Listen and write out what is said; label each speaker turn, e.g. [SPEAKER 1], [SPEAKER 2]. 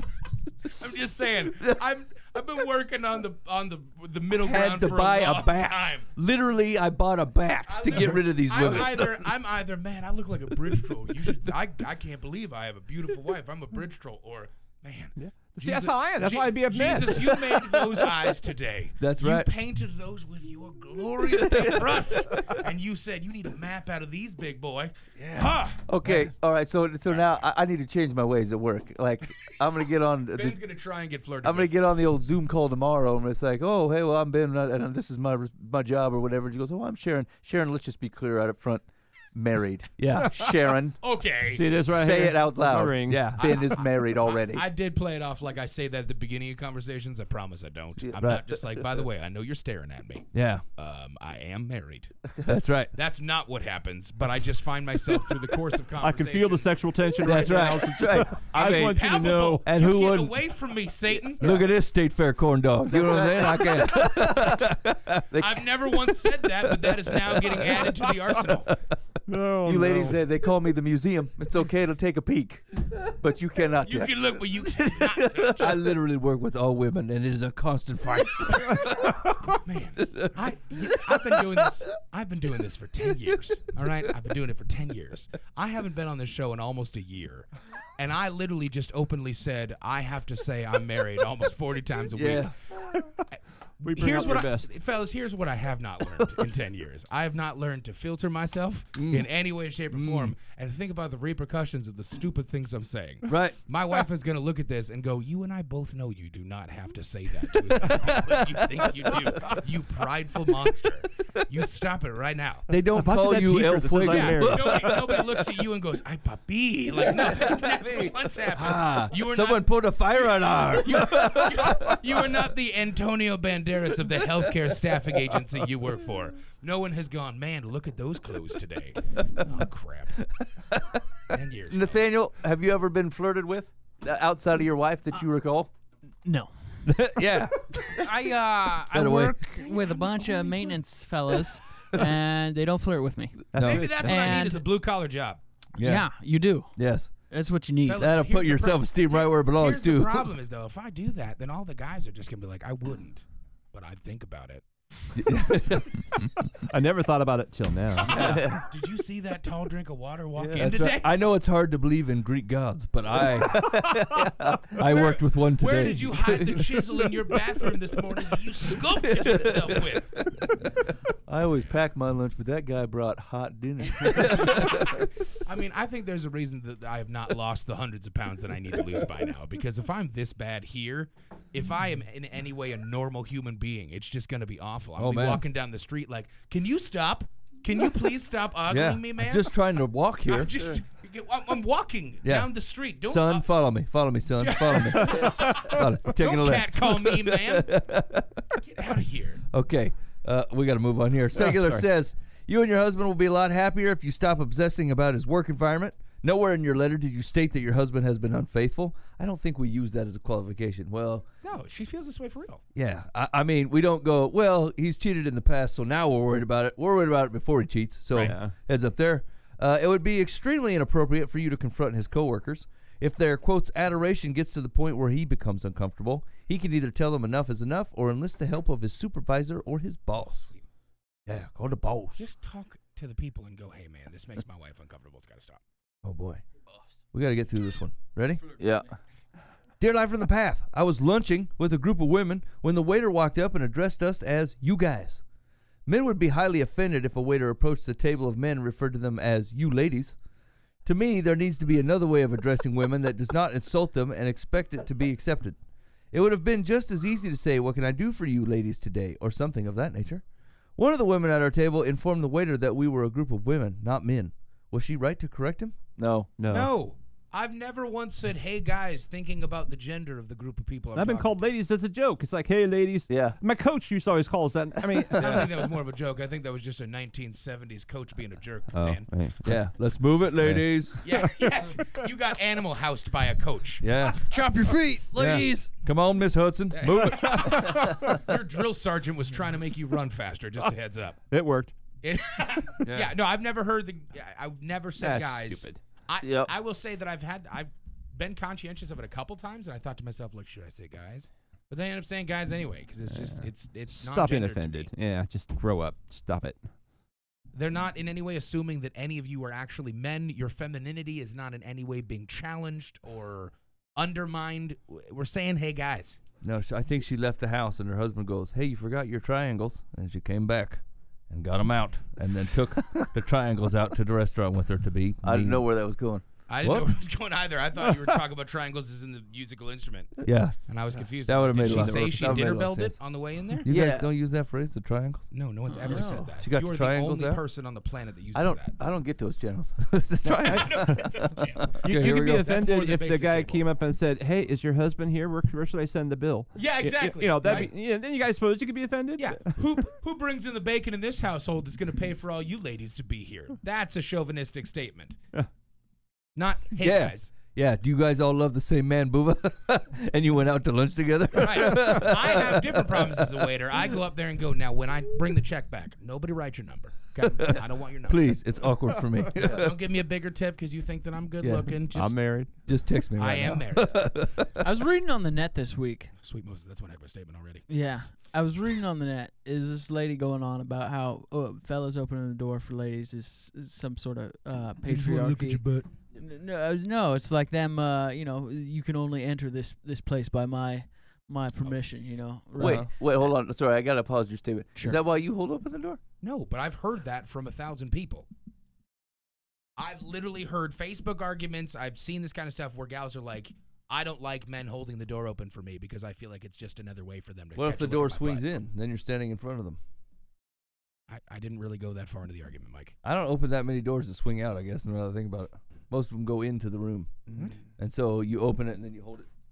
[SPEAKER 1] I'm just saying. I'm. I've been working on the on the the middle
[SPEAKER 2] Had
[SPEAKER 1] ground
[SPEAKER 2] to
[SPEAKER 1] for
[SPEAKER 2] buy
[SPEAKER 1] a,
[SPEAKER 2] a,
[SPEAKER 1] long
[SPEAKER 2] bat.
[SPEAKER 1] time.
[SPEAKER 2] Literally, I bought a bat to get rid of these
[SPEAKER 1] I'm
[SPEAKER 2] women.
[SPEAKER 1] either I'm either man, I look like a bridge troll. You should. I I can't believe I have a beautiful wife. I'm a bridge troll, or man.
[SPEAKER 3] See, that's how I am. That's why I'd be a
[SPEAKER 1] Jesus,
[SPEAKER 3] mess.
[SPEAKER 1] you made those eyes today.
[SPEAKER 2] That's
[SPEAKER 1] you
[SPEAKER 2] right.
[SPEAKER 1] You painted those with your glorious big brush, and you said you need a map out of these, big boy. Yeah. Huh.
[SPEAKER 4] Okay, all right. So so now I, I need to change my ways at work. Like I'm gonna get on. The,
[SPEAKER 1] Ben's gonna try and get flirted.
[SPEAKER 4] I'm gonna
[SPEAKER 1] with.
[SPEAKER 4] get on the old Zoom call tomorrow, and it's like, oh hey, well I'm Ben, and, and this is my my job or whatever. And she goes, oh I'm Sharon. Sharon, let's just be clear out up front. Married.
[SPEAKER 2] Yeah.
[SPEAKER 4] Sharon.
[SPEAKER 1] Okay.
[SPEAKER 3] See this right
[SPEAKER 4] Say
[SPEAKER 3] here?
[SPEAKER 4] it out
[SPEAKER 3] That's my
[SPEAKER 4] loud.
[SPEAKER 3] ring.
[SPEAKER 2] Oh, Yeah.
[SPEAKER 4] Ben is married already.
[SPEAKER 1] I did play it off like I say that at the beginning of conversations. I promise I don't. I'm
[SPEAKER 2] Right.
[SPEAKER 1] not just like. By the way, I know you're staring at me.
[SPEAKER 2] Yeah,
[SPEAKER 1] Um, I am married.
[SPEAKER 2] that's right.
[SPEAKER 1] That's not what happens, but I just find myself through the course of
[SPEAKER 3] I
[SPEAKER 1] conversation.
[SPEAKER 3] can feel the sexual tension right
[SPEAKER 2] That's
[SPEAKER 3] now.
[SPEAKER 2] right.
[SPEAKER 4] That's right.
[SPEAKER 3] I just
[SPEAKER 2] mean,
[SPEAKER 3] want you to
[SPEAKER 1] Palpable.
[SPEAKER 3] know.
[SPEAKER 2] And who
[SPEAKER 1] Get
[SPEAKER 2] wouldn't?
[SPEAKER 1] away from me, Satan.
[SPEAKER 2] Look at this state fair corn dog. You know what I'm saying? I can't.
[SPEAKER 1] I've never once said that, but that is now getting added to the arsenal.
[SPEAKER 3] Oh, No,
[SPEAKER 4] You
[SPEAKER 3] no.
[SPEAKER 4] ladies, they, they call me the museum. It's okay to take a peek, but you cannot.
[SPEAKER 1] You
[SPEAKER 4] touch.
[SPEAKER 1] can look, but you cannot touch.
[SPEAKER 3] Oh,
[SPEAKER 2] I literally work with all women, and it is a constant fight.
[SPEAKER 1] Man, I, I've been doing this. I've been doing this for ten years. All right, I've been doing it for ten years. I haven't been on this show in almost a year, and I literally just openly said I have to say I'm married almost forty times a
[SPEAKER 4] Yeah.
[SPEAKER 1] week.
[SPEAKER 3] We bring
[SPEAKER 1] Here's
[SPEAKER 3] out your
[SPEAKER 1] what, I,
[SPEAKER 3] best.
[SPEAKER 1] fellas. Here's what I have not learned in ten years. I have not learned to filter myself
[SPEAKER 3] Mm.
[SPEAKER 1] in any way, shape, or form, and think about the repercussions of the stupid things I'm saying.
[SPEAKER 4] Right.
[SPEAKER 1] My wife is gonna look at this and go, "You and I both know you do not have to say that to us. you think you do. You prideful monster. You stop it right now."
[SPEAKER 4] They don't
[SPEAKER 3] bought you
[SPEAKER 4] call
[SPEAKER 3] that
[SPEAKER 4] you El
[SPEAKER 3] t-shirt that says I'm
[SPEAKER 4] Fuego.
[SPEAKER 3] married.
[SPEAKER 1] Nobody, nobody looks at you and goes, "Ay papi," like no, that's not what's happening.
[SPEAKER 4] Ah,
[SPEAKER 1] you are
[SPEAKER 4] someone
[SPEAKER 1] not.
[SPEAKER 4] put a fire on our.
[SPEAKER 1] You are, you are not the Antonio Banderas of the healthcare staffing agency you work for. No one has gone, man, look at those clothes today. Oh, crap. 10 years.
[SPEAKER 4] Nathaniel, have you ever been flirted with uh, outside of your wife that you recall?
[SPEAKER 5] No.
[SPEAKER 4] yeah.
[SPEAKER 5] I uh, I
[SPEAKER 4] Better way.
[SPEAKER 5] work with a bunch of maintenance fellas, and they don't flirt with me.
[SPEAKER 1] Maybe that's what I
[SPEAKER 5] And-
[SPEAKER 1] need is a blue collar job.
[SPEAKER 5] Yeah, you do.
[SPEAKER 2] Yes.
[SPEAKER 5] That's what you need.
[SPEAKER 1] Fellas,
[SPEAKER 2] That'll
[SPEAKER 1] but here's
[SPEAKER 2] put
[SPEAKER 1] the
[SPEAKER 2] your
[SPEAKER 1] prob-
[SPEAKER 2] self-esteem right where it belongs,
[SPEAKER 1] Here's
[SPEAKER 2] too.
[SPEAKER 1] the problem is, though, if I do that, then all the guys are just going to be like, I wouldn't, but I'd think about it.
[SPEAKER 3] I never thought about it till now.
[SPEAKER 1] Did you see that tall drink of water walk in
[SPEAKER 2] That's
[SPEAKER 1] today?
[SPEAKER 2] right. I know it's hard to believe in Greek gods, but I I worked with one today.
[SPEAKER 1] Where did you hide the chisel in your bathroom this morning that you sculpted yourself with?
[SPEAKER 4] I always pack my lunch, but that guy brought hot dinner.
[SPEAKER 1] I mean, I think there's a reason that I have not lost the hundreds of pounds that I need to lose by now. Because if I'm this bad here, if I am in any way a normal human being, it's just going to be awful. I'm
[SPEAKER 2] Oh,
[SPEAKER 1] be
[SPEAKER 2] man.
[SPEAKER 1] walking down the street like, can you stop? Can you please stop ogling
[SPEAKER 2] Yeah.
[SPEAKER 1] me, man?
[SPEAKER 2] Just trying to walk here.
[SPEAKER 1] I'm just, I'm, I'm walking
[SPEAKER 2] Yeah.
[SPEAKER 1] down the street. Don't,
[SPEAKER 2] son,
[SPEAKER 1] uh,
[SPEAKER 2] follow me. Follow me, son. Follow me. Follow me. Taking a
[SPEAKER 1] don't
[SPEAKER 2] left.
[SPEAKER 1] catcall me, man. Get out of here.
[SPEAKER 2] Okay, uh, we got to move on here. Singular says, You and your husband will be a lot happier if you stop obsessing about his work environment. Nowhere in your letter did you state that your husband has been unfaithful. I don't think we use that as a qualification. Well,
[SPEAKER 1] No, she feels this way for real.
[SPEAKER 2] yeah. I, I mean, we don't go, well, he's cheated in the past, so now we're worried about it. We're worried about it before he cheats. So
[SPEAKER 3] Yeah.
[SPEAKER 2] heads up there. Uh, it would be extremely inappropriate for you to confront his coworkers. If their quotes adoration gets to the point where he becomes uncomfortable, he can either tell them enough is enough or enlist the help of his supervisor or his boss. Yeah, call the boss.
[SPEAKER 1] Just talk to the people and go, hey, man, this makes my wife uncomfortable. It's got to stop.
[SPEAKER 2] oh boy. We got to get through this one. Ready?
[SPEAKER 4] yeah.
[SPEAKER 2] Dear Life from the Path, I was lunching with a group of women when the waiter walked up and addressed us as you guys. Men would be highly offended if a waiter approached the table of men and referred to them as you ladies. To me, there needs to be another way of addressing women that does not insult them and expect it to be accepted. It would have been just as easy to say, What can I do for you ladies today? or something of that nature. One of the women at our table informed the waiter that we were a group of women, not men. Was she right to correct him?
[SPEAKER 4] No.
[SPEAKER 3] Oh.
[SPEAKER 1] No. I've never once said, hey, guys, thinking about the gender of the group of people. I'm
[SPEAKER 3] I've been
[SPEAKER 1] talking
[SPEAKER 3] called ladies as a joke. It's like, hey, ladies.
[SPEAKER 4] Yeah.
[SPEAKER 3] My coach used to always call us that. I mean,
[SPEAKER 1] I don't think that was more of a joke. I think that was just a 1970s coach being a jerk,
[SPEAKER 3] Oh.
[SPEAKER 1] man.
[SPEAKER 2] Yeah, let's move it, ladies.
[SPEAKER 1] Yeah, yes. You got animal housed by a coach.
[SPEAKER 2] Yeah.
[SPEAKER 5] Chop your feet,
[SPEAKER 2] Yeah.
[SPEAKER 5] ladies.
[SPEAKER 2] Come on, Miss Hudson. Move it.
[SPEAKER 1] Your drill sergeant was trying to make you run faster. Just a heads up.
[SPEAKER 3] it worked.
[SPEAKER 1] It- yeah. No, I've never heard the. I've never said
[SPEAKER 3] That's
[SPEAKER 1] guys.
[SPEAKER 3] stupid.
[SPEAKER 1] I
[SPEAKER 4] Yep.
[SPEAKER 1] I will say that I've had I've been conscientious of it a couple times, and I thought to myself, like, should I say guys? But then I end up saying guys anyway because it's just it's it's
[SPEAKER 3] Stop being
[SPEAKER 1] non-gendered to me.
[SPEAKER 3] offended. Yeah, just grow up. Stop it.
[SPEAKER 1] They're not in any way assuming that any of you are actually men. Your femininity is not in any way being challenged or undermined. W- We're saying, hey, guys.
[SPEAKER 2] No, sh- I think she left the house, and her husband goes, "Hey, you forgot your triangles," and she came back and got them out, and then took the triangles out to the restaurant with her to be.
[SPEAKER 4] I didn't
[SPEAKER 2] mean.
[SPEAKER 4] know where that was going.
[SPEAKER 1] I didn't know
[SPEAKER 2] What?
[SPEAKER 1] where it was going either. I thought you were talking about triangles as in the musical instrument,
[SPEAKER 2] Yeah,
[SPEAKER 1] and I was confused.
[SPEAKER 2] That would've
[SPEAKER 1] Did
[SPEAKER 2] made a
[SPEAKER 1] she
[SPEAKER 2] lot of-
[SPEAKER 1] say
[SPEAKER 2] that
[SPEAKER 1] she
[SPEAKER 2] would've made a
[SPEAKER 1] dinner
[SPEAKER 2] lot of
[SPEAKER 1] belled it
[SPEAKER 2] sense.
[SPEAKER 1] on the way in there?
[SPEAKER 2] you
[SPEAKER 4] Yeah.
[SPEAKER 2] guys don't use that phrase, the triangles.
[SPEAKER 1] No, no one's ever said that.
[SPEAKER 2] She got
[SPEAKER 1] you are
[SPEAKER 2] triangles
[SPEAKER 1] the only
[SPEAKER 2] out?
[SPEAKER 1] person on the planet that uses
[SPEAKER 4] I don't.
[SPEAKER 1] that.
[SPEAKER 4] I don't get those channels.
[SPEAKER 2] it's the triangle.
[SPEAKER 3] You,
[SPEAKER 2] Okay,
[SPEAKER 3] you
[SPEAKER 2] here
[SPEAKER 3] could
[SPEAKER 2] we
[SPEAKER 3] be
[SPEAKER 2] go.
[SPEAKER 1] That's more
[SPEAKER 3] offended
[SPEAKER 1] the
[SPEAKER 3] if the
[SPEAKER 1] basic
[SPEAKER 3] guy
[SPEAKER 1] table.
[SPEAKER 3] came up and said, "Hey, is your husband here? Where, where should I send the bill?"
[SPEAKER 1] Yeah,
[SPEAKER 3] Y- y-
[SPEAKER 1] exactly,
[SPEAKER 3] You know that.
[SPEAKER 1] right?
[SPEAKER 3] Be, yeah, then you guys suppose you could be offended.
[SPEAKER 1] Yeah, who who brings in the bacon in this household that's going to pay for all you ladies to be here? That's a chauvinistic statement. Not hey
[SPEAKER 2] Yeah.
[SPEAKER 1] guys.
[SPEAKER 2] yeah, do you guys all love the same man, Buva? and you went out to lunch together?
[SPEAKER 1] Right. I have different problems as a waiter. I go up there and go, now when I bring the check back, nobody write your number. Okay? I don't want your number.
[SPEAKER 2] Please, it's awkward for me.
[SPEAKER 1] Don't give me a bigger tip because you think that I'm good
[SPEAKER 2] Yeah.
[SPEAKER 1] looking. Just
[SPEAKER 3] I'm married.
[SPEAKER 2] Just text me. Right
[SPEAKER 1] I am
[SPEAKER 2] now.
[SPEAKER 1] married.
[SPEAKER 5] I was reading on the net this week.
[SPEAKER 1] Sweet Moses, that's one heck of a statement already.
[SPEAKER 5] Yeah, I was reading on the net. Is this lady going on about how uh, fellas opening the door for ladies is, is some sort of uh, patriarchy?
[SPEAKER 1] butt.
[SPEAKER 5] N- No, no, it's like them. Uh, you know, you can only enter this this place by my my permission. You know.
[SPEAKER 4] Wait,
[SPEAKER 1] Uh-huh.
[SPEAKER 5] Uh,
[SPEAKER 4] wait, hold on. Sorry, I gotta pause your statement.
[SPEAKER 5] Sure.
[SPEAKER 4] Is that why you hold open the door?
[SPEAKER 1] No, but I've heard that from a thousand people. I've literally heard Facebook arguments. I've seen this kind of stuff where gals are like, I don't like men holding the door open for me because I feel like it's just another way for them to.
[SPEAKER 2] What if
[SPEAKER 1] catch
[SPEAKER 2] the
[SPEAKER 1] a look
[SPEAKER 2] door
[SPEAKER 1] at my
[SPEAKER 2] swings
[SPEAKER 1] butt."
[SPEAKER 2] in? Then you're standing in front of them.
[SPEAKER 1] I, I didn't really go that far into the argument, Mike.
[SPEAKER 2] I don't open that many doors that swing out, I guess, now that I think about it. Most of them go into the room. And so you open it and then you hold it.